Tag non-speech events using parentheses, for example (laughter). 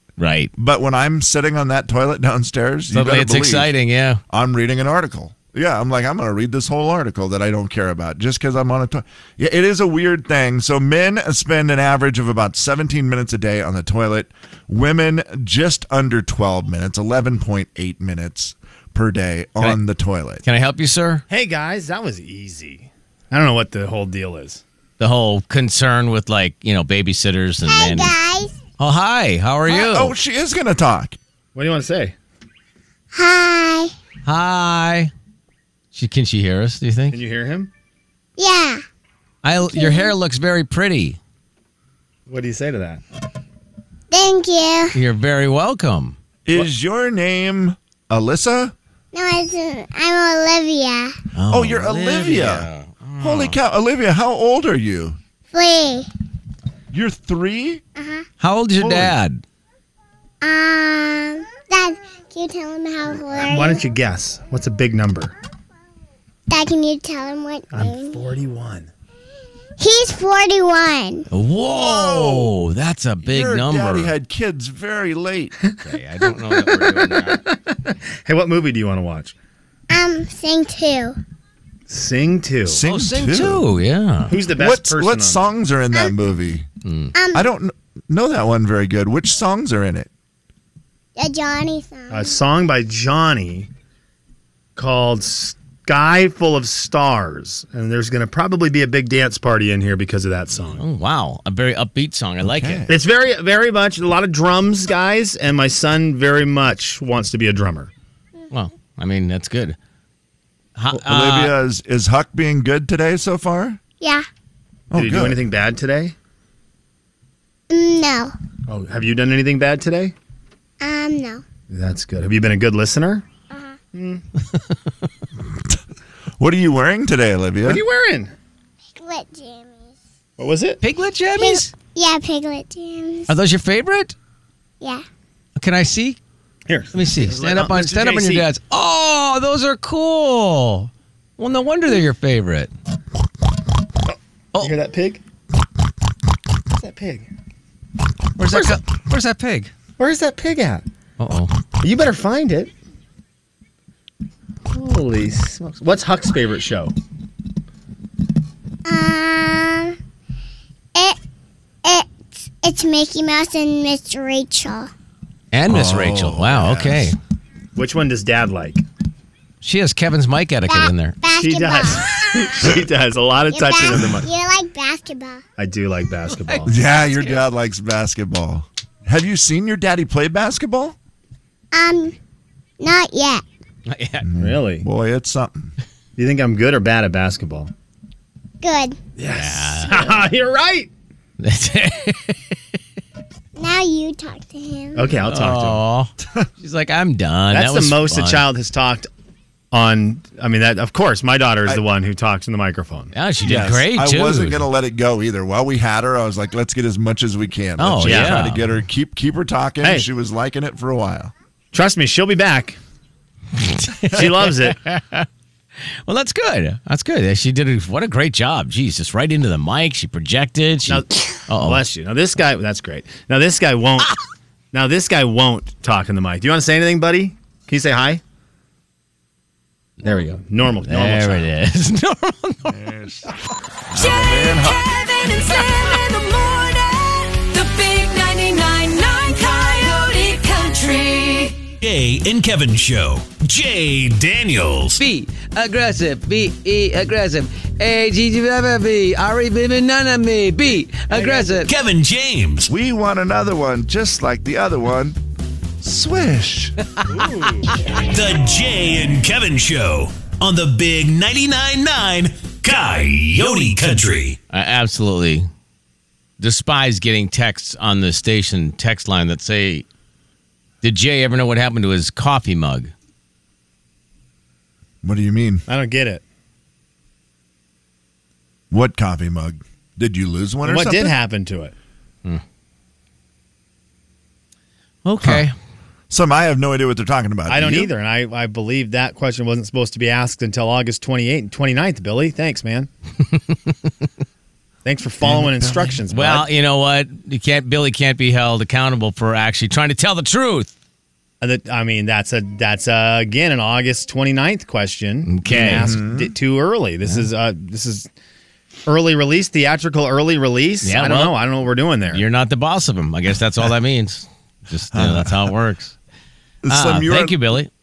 Right. But when I'm sitting on that toilet (laughs) downstairs, you Suddenly better it's believe exciting. Yeah. I'm reading an article. Yeah, I'm like, I'm going to read this whole article that I don't care about just because I'm on a toilet. Yeah, it is a weird thing. So men spend an average of about 17 minutes a day on the toilet. Women just under 12 minutes, 11.8 minutes per day on the toilet. Can I help you, sir? Hey guys, that was easy. I don't know what the whole deal is. The whole concern with like you know babysitters and man. guys. Oh hi, how are you? Oh, she is going to talk. What do you want to say? Hi. hi. Hi. She can she hear us? Do you think? Can you hear him? Yeah. I your hair looks very pretty. What do you say to that? Thank you. You're very welcome. Is your name Alyssa? No, it's, I'm Olivia. Oh, you're Olivia. Holy cow, Oh. Olivia! How old are you? Three. You're three. How old's your Holy- dad? Um, Dad, can you tell him how old are Why you? don't you guess? What's a big number? Dad, can you tell him what I'm name? 41. He's 41. Whoa, that's a big your number. Daddy had kids very (laughs) late. Okay, I don't know that we're doing (laughs) that. Hey, what movie do you want to watch? Um, sing two. Sing 2. Oh, sing too, yeah. Who's the best What person? what on- songs are in that movie? Um, I don't kn- know that one very good. Which songs are in it? A Johnny song. A song by Johnny called Sky Full of Stars. And there's going to probably be a big dance party in here because of that song. Oh, wow. A very upbeat song. I like it. It's very, very much a lot of drums, guys. And my son very much wants to be a drummer. Well, I mean, that's good. Ho- uh, Olivia, is, is Huck being good today so far? Oh, yeah. Did he do good. anything bad today? Mm, No. Oh, have you done anything bad today? Um, no. That's good. Have you been a good listener? What are you wearing today, Olivia? What are you wearing? Piglet jammies. What was it? Piglet jammies? Yeah, piglet jammies. Are those your favorite? Yeah. Can I see? Here. Let me see. Stand up on Mr. stand up on your JC. dad's. Oh, those are cool. Well, no wonder they're your favorite. You hear that pig? Where's that pig? Where's that? co- Where's that pig? Where's that pig at? Uh oh. You better find it. Holy smokes. What's Huck's favorite show? Um, it, it's, it's Mickey Mouse and Miss Rachel. And Miss Rachel. Wow. Okay. Which one does dad (laughs) like? She has Kevin's mic etiquette in there. Basketball. She does. she does. A (laughs) lot of You, touching of the bas- mic. you like basketball. I do like (laughs) (laughs) basketball. yeah, your dad likes basketball. Have you seen your daddy play basketball? Um, not yet. (laughs) Yeah. Really? Do Boy, it's something. you think I'm good or bad at basketball? Good. (laughs) You're right. Now you talk to him. Okay, I'll talk to him. Aw. She's like, I'm done. That's That was the most fun. a child has talked on. I mean, that of course, my daughter is the one who talks in the microphone. Yeah, she did Yes. great I too. wasn't gonna let it go either. While we had her, I was like, "Let's get as much as we can." Let's Oh, just yeah. try to get her keep keep her talking. Hey. She was liking it for a while. Trust me, she'll (laughs) be back. she loves it. Well, that's good. That's good. She did. A, what a great job. Jeez, just right into the mic. She projected. She, Now, Oh, bless you. Now this guy, that's great. Now this guy won't. Ah! now this guy won't talk in the mic. Do you want to say anything, buddy? Can you say hi? There we go. Normal. normal there child. it is. (laughs) Normal. Jay, Kevin, and Slim in the morning. The big 99.9 Coyote Country. Jay and Kevin Show. Jay Daniels. Be aggressive. Be e aggressive. A G G B R E B B none of me. Be aggressive. Kevin James. We want another one, just like the other one. (laughs) Swish. The Jay and Kevin Show on the Big 99.9 Coyote Country. I absolutely despise getting texts on the station text line that say, "Did Jay ever know what happened to his coffee mug?" what do you mean? I don't get it. What coffee mug? Did you lose one or what something? did happen to it? Okay. Some I have no idea what they're talking about. I don't You? either. And I, I believe that question wasn't supposed to be asked until August 28th and 29th, Billy. Thanks, man. (laughs) Thanks for following instructions. Well, bud. you know what? You can't. Billy can't be held accountable for actually trying to tell the truth. Uh, that- I mean, that's a that's uh again an August 29th question. Okay. Being asked Mm-hmm. it too early. This is uh this is early release, theatrical early release. Yeah, I don't well, know. I don't know what we're doing there. You're not the boss of him. I guess that's all that means. Just you know, that's how it works. (laughs) Slim, Ah, you thank are, you, Billy.